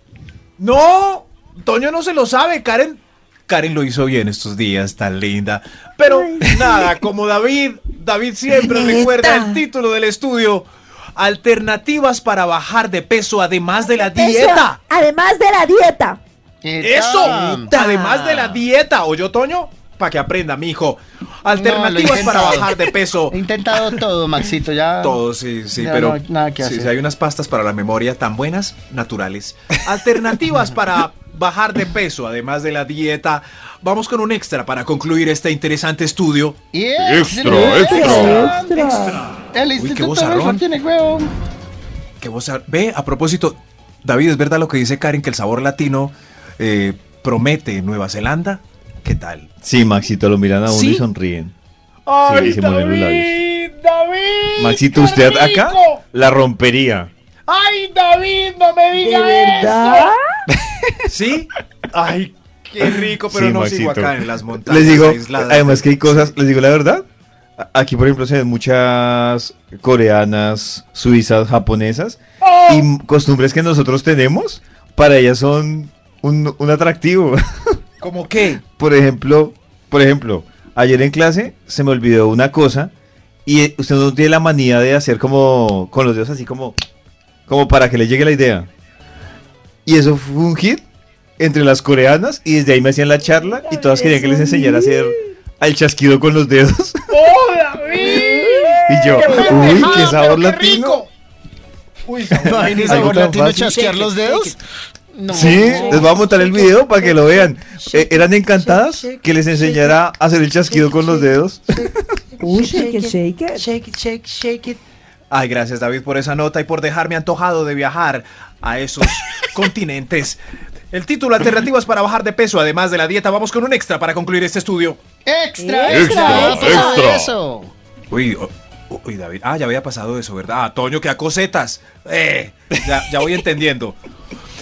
¡No! Toño no se lo sabe, Karen. Karen lo hizo bien estos días, tan linda. Pero nada, como David, David siempre recuerda el título del estudio. alternativas para bajar de peso además de la Eso, dieta. Además de la dieta. Eso, además de la dieta, ¿oyó, Toño? Para que aprenda, mijo. Alternativas para intentado. bajar de peso. He intentado todo, Maxito, ya. Todo, sí, sí, Ya no pero hay nada que sí, hacer. sí, hay unas pastas para la memoria tan buenas, naturales. Alternativas para bajar de peso, además de la dieta. Vamos con un extra para concluir este interesante estudio. Y extra, extra. El Uy, qué Instituto bozarrón. Rosa tiene huevo. Que vos sab- ve, a propósito, David, ¿es verdad lo que dice Karen que el sabor latino eh, promete en Nueva Zelanda? ¿Qué tal? Sí, Maxito, lo miran a uno ¿Sí? y sonríen. ¡Ay, se mueven los labios. David, Maxito, usted acá la rompería. ay David, no me digas verdad? ¿Sí? Ay, qué rico, pero Sí, no sigo Maxito. acá en las montañas. Les digo, aisladas. además que hay cosas, les digo la verdad. a- Aquí, por ejemplo, se ven muchas coreanas, suizas, japonesas y m- costumbres que nosotros tenemos para ellas son un, un atractivo. ¿Cómo qué? por ejemplo, por ejemplo, ayer en clase se me olvidó una cosa y eh, usted no tiene la manía de hacer como con los dedos así como como para que le llegue la idea. Y eso fue un hit entre las coreanas y desde ahí me hacían la charla y todas querían que les enseñara a hacer al chasquido con los dedos ¡Oh, David! y yo, ¡Qué uy, pendejada, qué pero sabor qué latino. Uy, Imagínese Algo sabor tan latino fácil. chasquear los dedos. No. Sí, les voy a montar el video para que lo vean. Eh, eran encantadas que les enseñara a hacer el chasquido con los dedos. Uy, shake it, shake it. Shake it, shake, shake it. Ay, gracias David por esa nota y por dejarme antojado de viajar a esos continentes. El título Alternativas para bajar de peso, además de la dieta, vamos con un extra para concluir este estudio. Extra, Extra, extra, extra. extra. Eso. Uy, o- uy, David, ah, ya había pasado eso, ¿verdad? Ah, Toño, que a cosetas. Eh, ya, ya voy entendiendo.